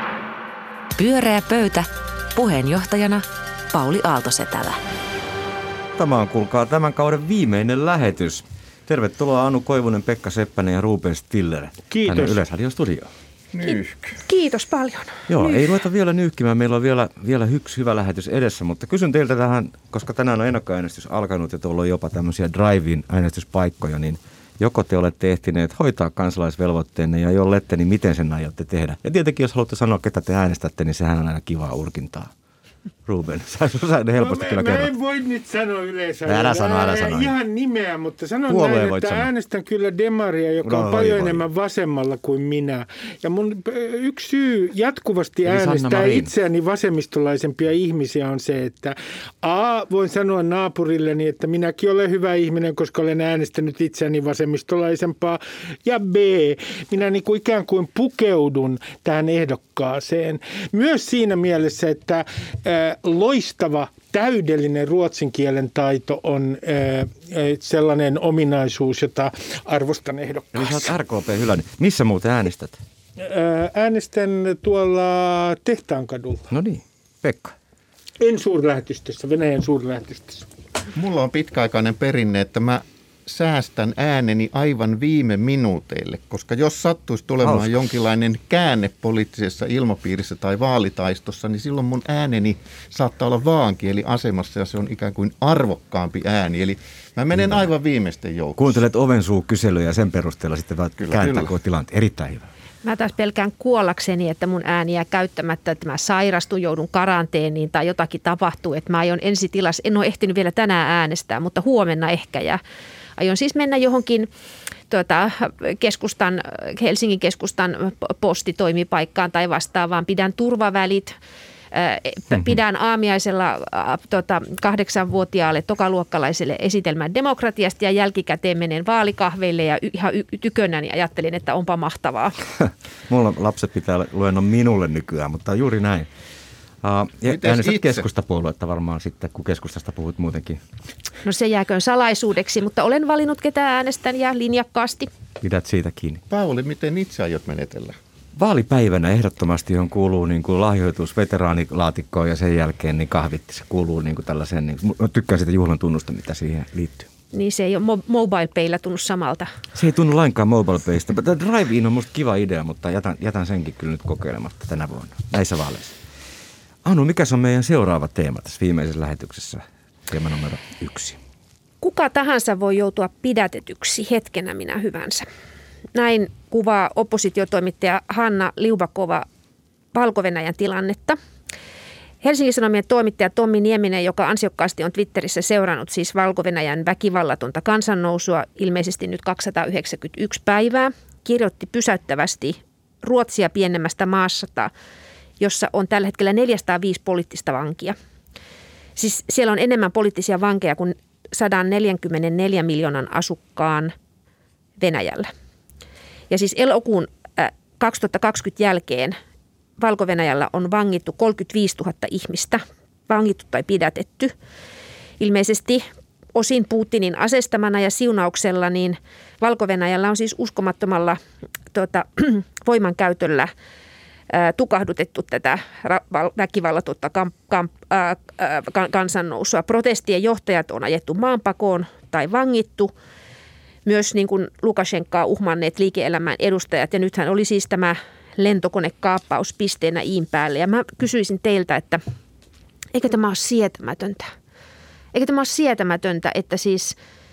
Pyöreä pöytä. Puheenjohtajana Pauli Aaltosetälä. Tämä on, kuulkaa, tämän kauden viimeinen lähetys. Tervetuloa Anu Koivunen, Pekka Seppänen ja Ruben Stiller Kiitos. tänne Yleisradion studioon. Nyyhky. Kiitos paljon. Joo, ei ruveta vielä nyyhkimään. Meillä on vielä, vielä yksi hyvä lähetys edessä, mutta kysyn teiltä tähän, koska tänään on ennakkoäänestys alkanut ja tuolla on jopa tämmöisiä drive-in äänestyspaikkoja, niin joko te olette ehtineet hoitaa kansalaisvelvoitteenne ja jollette, niin miten sen aiotte tehdä? Ja tietenkin, jos haluatte sanoa, ketä te äänestätte, niin sehän on aina kivaa urkintaa. Ruben, sä, sä helposti no, kyllä mä, mä en voi nyt sanoa yleensä. Älä sano, älä sano. Ihan nimeä, mutta sanon Puolueen näin, että sanoa. äänestän kyllä Demaria, joka No, on paljon voi enemmän vasemmalla kuin minä. Ja mun ö, yksi syy jatkuvasti Eli äänestää itseäni vasemmistolaisempia ihmisiä on se, että A, voin sanoa naapurilleni, että minäkin olen hyvä ihminen, koska olen äänestänyt itseäni vasemmistolaisempaa. Ja B, minä niin kuin ikään kuin pukeudun tähän ehdokkaaseen. Myös siinä mielessä, että äh, loistava täydellinen ruotsin kielen taito on äh, äh, sellainen ominaisuus, jota arvostan Eli sä ehdokkaassa. oot RKP hylännyt. Missä muuten äänestät? Äh, äänestän tuolla Tehtaankadulla. No niin, Pekka. En suurlähetystössä, Venäjän suurlähetystössä. Mulla on pitkäaikainen perinne, että mä säästän ääneni aivan viime minuuteille, koska jos sattuisi tulemaan Hauska. jonkinlainen käänne poliittisessa ilmapiirissä tai vaalitaistossa, niin silloin mun ääneni saattaa olla vaankieliasemassa ja se on ikään kuin arvokkaampi ääni. Eli mä menen aivan viimeisten joukkoon. Kuuntelet ovensuu kyselyä ja sen perusteella sitten vaan Kyllä, kääntää kyllä. koko tilanteen. Erittäin hyvä. Mä taas pelkään kuollakseni, että mun ääni jää käyttämättä, että mä sairastun, joudun karanteeniin tai jotakin tapahtuu. Että mä aion ensi tilas, en ole ehtinyt vielä tänään äänestää, mutta huomenna ehkä. Ja aion siis mennä johonkin tuota, keskustan, Helsingin keskustan postitoimipaikkaan tai vastaavaan. Pidän turvavälit, ää, pidän aamiaisella tota, kahdeksanvuotiaalle tokaluokkalaiselle esitelmän demokratiasta ja jälkikäteen menen vaalikahveille ja ihan y- tykönäni ajattelin, että onpa mahtavaa. Mulla lapset pitää luennon minulle nykyään, mutta juuri näin. Uh, äänestät itse? keskustapuoluetta varmaan sitten, kun keskustasta puhut muutenkin. No se jääköön salaisuudeksi, mutta olen valinnut ketä äänestän ja linjakkaasti. Pidät siitä kiinni. Pauli, miten itse aiot menetellä? Vaalipäivänä ehdottomasti, johon kuuluu niin kuin lahjoitus veteraanilaatikkoon ja sen jälkeen niin kahvit. Se kuuluu niin kuin tällaiseen, niin, mä tykkään siitä juhlan tunnusta, mitä siihen liittyy. Niin se ei ole mo- mobile paylla tunnu samalta. Se ei tunnu lainkaan mobile based. Tämä drive-in on musta kiva idea, mutta jätän, jätän senkin kyllä nyt kokeilematta tänä vuonna, näissä vaaleissa. Anu, mikä on meidän seuraava teema tässä viimeisessä lähetyksessä? Teema numero yksi. Kuka tahansa voi joutua pidätetyksi hetkenä minä hyvänsä. Näin kuvaa oppositiotoimittaja Hanna Liubakova valko tilannetta. Helsingin Sanomien toimittaja Tommi Nieminen, joka ansiokkaasti on Twitterissä seurannut siis valko väkivallatonta kansannousua ilmeisesti nyt 291 päivää, kirjoitti pysäyttävästi Ruotsia pienemmästä maasta, jossa on tällä hetkellä 405 poliittista vankia. Siis siellä on enemmän poliittisia vankeja kuin 144 miljoonan asukkaan Venäjällä. Ja siis elokuun äh, 2020 jälkeen valko on vangittu 35 000 ihmistä, vangittu tai pidätetty. Ilmeisesti osin Putinin asestamana ja siunauksella, niin valko on siis uskomattomalla tuota, voimankäytöllä tukahdutettu tätä väkivallatonta kam- kam- ää, ää, kan- kansannousua. Protestien johtajat on ajettu maanpakoon tai vangittu. Myös niin kuin Lukashenkaa uhmanneet liike-elämän edustajat. Ja nythän oli siis tämä lentokonekaappaus pisteenä iin päälle. Ja mä kysyisin teiltä, että eikö tämä ole sietämätöntä? Eikö tämä ole sietämätöntä, että siis